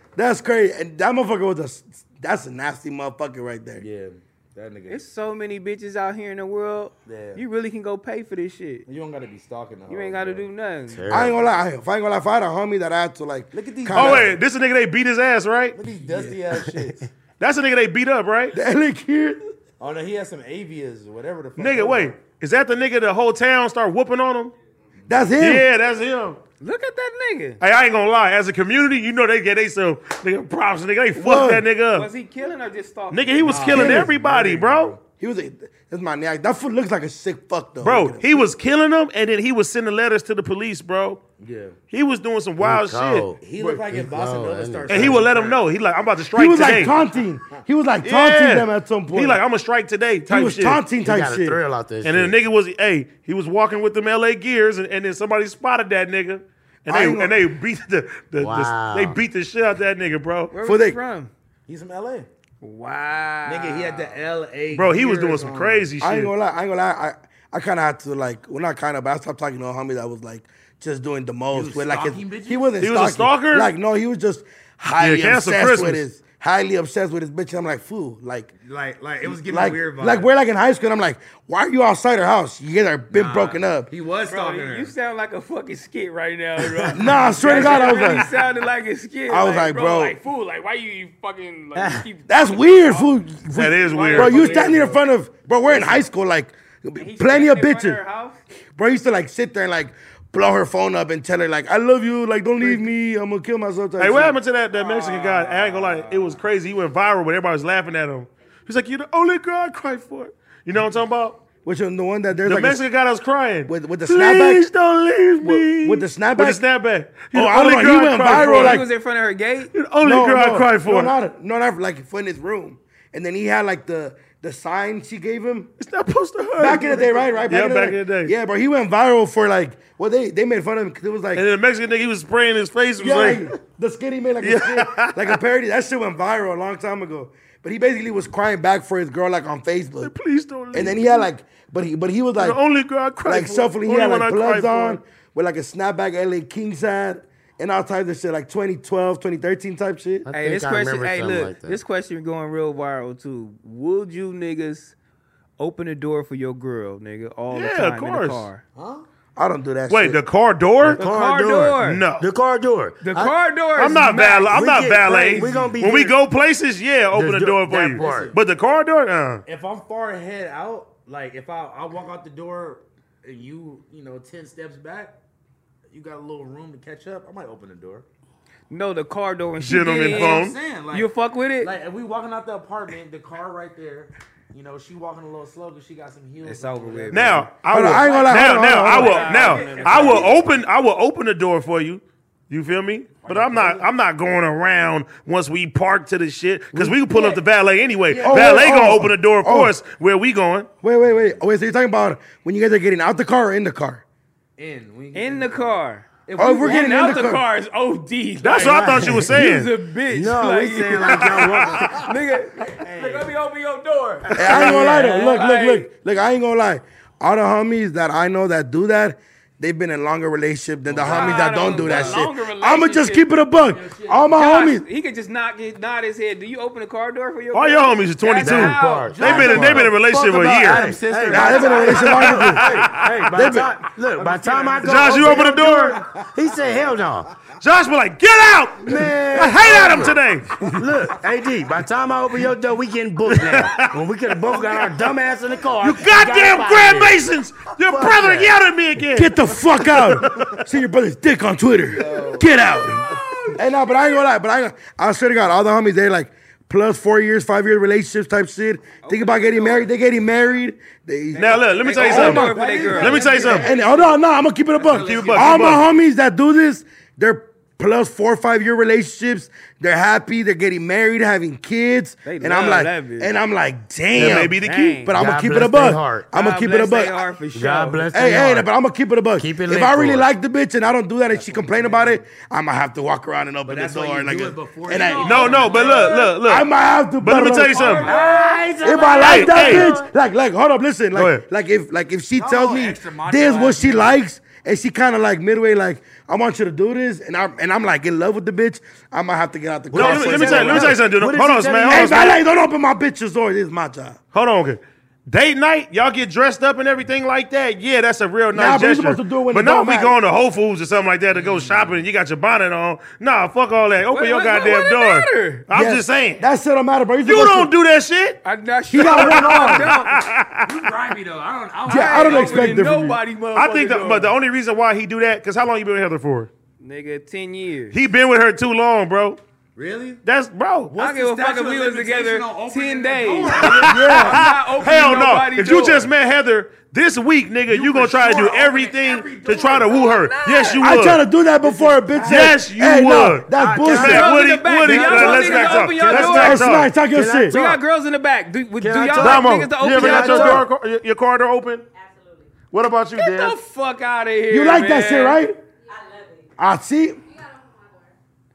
That's crazy. And that motherfucker was a. s- That's a nasty motherfucker right there. Yeah, that nigga. There's so many bitches out here in the world. Yeah. Oh, You really can go pay for this shit. you don't gotta be stalking the. You ain't got to do nothing. I ain't gonna lie. If I ain't gonna lie, if I had a homie that I had to like. Look at these- kinda- Oh wait, this a nigga they beat his ass, right? these dusty ass shits. That's a nigga they beat up, right? The LA gear. Oh no, he has some avias or whatever the fuck. Nigga, wait, is that the nigga the whole town start whooping on him? That's him. Yeah, that's him. Look at that nigga. Hey, I ain't gonna lie. As a community, you know they get they some nigga props. Nigga, they fucked Word. that nigga up. Was he killing or just stalking? Nigga, he was killing Killing. everybody, bro. He was a. That's my nigga. That foot looks like a sick fuck though. Look Bro, at him. he was killing them, and then he was sending letters to the police, bro. Yeah. He was doing some wild shit, He looked like if Bossa No, Nova that starts. and he would let them know. He like, I'm about to strike He was today. like taunting. He was like taunting Yeah. them at some point. He like, I'm gonna strike today. Type He was shit. taunting He got type a shit. thrill out there. And then the nigga was, hey, he was walking with them LA gears, and, and then somebody spotted that nigga. And I they, ain't gonna- and they beat the, the, Wow. the they beat the shit out that nigga, bro. Where For was they- he from? He's from LA. Wow. Nigga, he had the LA. Bro, he was gears doing some on. crazy I ain't shit. gonna lie. I ain't gonna lie. I, I kind of had to like, well, not kind of, but I stopped talking to a homie that was like just doing the most. was with, like his- stalking bitches? he wasn't. He was a stalking. stalker? Like no, he was just highly Yeah, cancel obsessed Christmas. with his. highly obsessed with his bitch. And I'm like, fool, like, Like, like it was giving like, weird vibes. like we're like in high school. And I'm like, why are you outside her house? You guys are been broken up. He was Bro, talking to you, her. you sound like a fucking skit right now, bro. Nah, I swear to God, I was really like, sounded like a skit. I was like, bro. Ah, like fool, like why you fucking like, keep that's weird, fool. That is weird. Bro, you Fucking standing in weird, front of, bro, we're in high school, like, He plenty of standing in front her bitches. house? Bro, I used to like sit there and like blow her phone up and tell her like, "I love you, like don't leave me, I'm gonna kill myself." type Hey, what shit. happened to that, that Mexican guy? I ain't gonna lie, it was crazy. He went viral, but everybody was laughing at him. He's like, "You're the only girl I cried for." You know what I'm talking about? Which one? The one that there's The like a- Mexican guy that was crying with- with the Please snapback? don't leave me. With- with the Oh, With the snapback. You're the I don't only know, girl he went cried viral, for. like- he was in front of her gate. You're the only no, girl no, I cried for. No, not no, not like for in his room. And then he had like the the sign she gave him it's not supposed to hurt. back in the day, right? Right? yeah, back in the day. Yeah, bro, he went viral for like well, they they made fun of him because it was like And then the Mexican nigga, he was spraying his face. It was yeah, like, like, the skinny man like a skit, like a parody. That shit went viral a long time ago. But he basically was crying back for his girl like on Facebook. please don't leave. And then he had like, but he but he was like the only girl I cried like for. shuffling. He Only had one like I cried gloves for. on with like a snapback LA Kings hat and all types of shit, like 2012, 2013 type shit. I Hey, think this I question. remember Hey, something look, like that. this question going real viral too. Would you niggas open the door for your girl, nigga, all Yeah, the time of in course. the car? I don't do that. Wait, shit. the car door? The car door. No. The car door. The I- car door. I'm is not mad. val- I'm We not get valet. praised. We gonna be when we here. go places, yeah, open the do- door for that you. part. But the car door, uh, if I'm far ahead out, like if I, I walk out the door and you, you know, 10 steps back, you got a little room to catch up, I might open the door. No, the car door. And she Gentleman did. phone. I'm saying, like, You fuck with it? like if we walking out the apartment, the car right there, you know, she walking a little slow because she got some heels. it's over with. now I Hold will. on, I ain't gonna lie, now, hold on, now hold on, I will. Now I will open. I will open the door for you. You feel me? But I'm not. I'm not going around once we park to the shit because we can pull up the valet anyway. Oh, valet oh, gonna oh. open the door for Oh. us where we going. wait, wait, wait. Oh, wait, so you're talking about when you guys are getting out the car or in the car? in. We ain't in getting- the car. oh, if we're Getting getting out the car is OD. That's like, what I thought you were You's a saying. bitch. No, like, we saying like y'all walking. nigga, nigga, let me open your door. Hey, I ain't gonna lie though. Look, Like- look, look, look. I ain't gonna lie. All the homies that I know that do that, they've been in longer relationship than the homies I that don't don't do know that about shit. longer I'ma just relationship. keep it a buck. All my Josh, homies. He could just knock his, nod his head. Do you open the car door for your? All girl? your homies are 22. That's how- Part. They've been in, they've been in a relationship for a about year. Adam's sister. Nah, they've been in a relationship longer than Hey, hey, by the time, look, by the time I go, Josh, you open the your door? He said, "Hell no, Josh was like, "Get out!" man." I hate Adam today. Look, AD. By the time I open your door, we getting booked now. when we could have both got our dumb ass in the car. You Goddamn Grand Masons! Your brother that. yelled at me again. Get the fuck out. See your brother's dick on Twitter. Get out. hey, no, but I ain't gonna lie. But I, I swear to God, all the homies, they like plus four years, five year relationships type shit. Think about getting married. They getting married. They, Oh Now look, let me tell you Open the door something. for their girl. Let me tell you something. and hold on, no, I'm gonna keep it a buck. Keep it a buck, all keep it a my homies that do this, they're plus four or five year relationships. They're happy. They're getting married, having kids. They and I'm love like, that bitch. and I'm like, damn. That may be the Dang. key. but I'm gonna God keep it bless a their buck. heart. I'm gonna God keep it a bless they buck. are for sure. God bless. Hey, their hey, heart. but I'm gonna keep it a buck. Keep it if lit I for really her. like the bitch and I don't do that, and she complain about it, I'm gonna have to walk around and open the that's why door. you Like, do a- it before and you I, No, know. no, but look, look, I look. might have to. But let me tell you bro. something. If I like Hey, that hey. bitch, like, like, hold up, listen, ahead. like, like if, like, if she tells me extra macho this what ass she likes, and she kind of like midway, like, I want you to do this, and I'm, and I'm like in love with the bitch, I might have to get out the car. No, let me, for let a me tell you, let me second. tell you something, What dude. is Hold he on, telling man. you? Hey, Hold on, man. valet, don't open my bitch's door. This is my job. Hold on. okay. Date night, y'all get dressed up and everything like that. Yeah, that's a real Nah, nice but we gesture. supposed to do it when but it now don't we matter. Mm. going to Whole Foods or something like that to go shopping and you got your bonnet on. Nah, fuck all that. Open What- your what- what- goddamn what it door. matter? I'm Yeah, just saying. That shit don't matter, bro. You don't do that shit. I'm not sure. got one I don't- You grimy though. I don't. I don't, Yeah, I don't ain't expect opening that from you. nobody. I think, motherfucking that, but the door. only reason why he do that, because how long you been with Heather for? nigga, ten years. He been with her too long, bro. really. That's bro. I the don't give a fuck statute if we of was together limitation on ten opening that days. door? yeah. I'm not opening Hell no! nobody's If you door. just met Heather this week, nigga, you, gonna for try sure to do open everything every to door, try to woo her. Yes, you would. I try to do that before a bitch. Yes, says, you hey, No, would. that's Can I- bullshit. Hey, Girls in Woody, the back, Woody, y'all uh, don't let's need to back talk. open your Let's door. back Hey, That's talk. Snacks, talk your Can I shit. We talk? got girls in the back. Do, do I y'all talk? like Damo, niggas to you open ever your got y'all your door? door, your, your car door open? Absolutely. What about you, Get the Dan? fuck out of here. You like that man. shit, right? I love it. I see.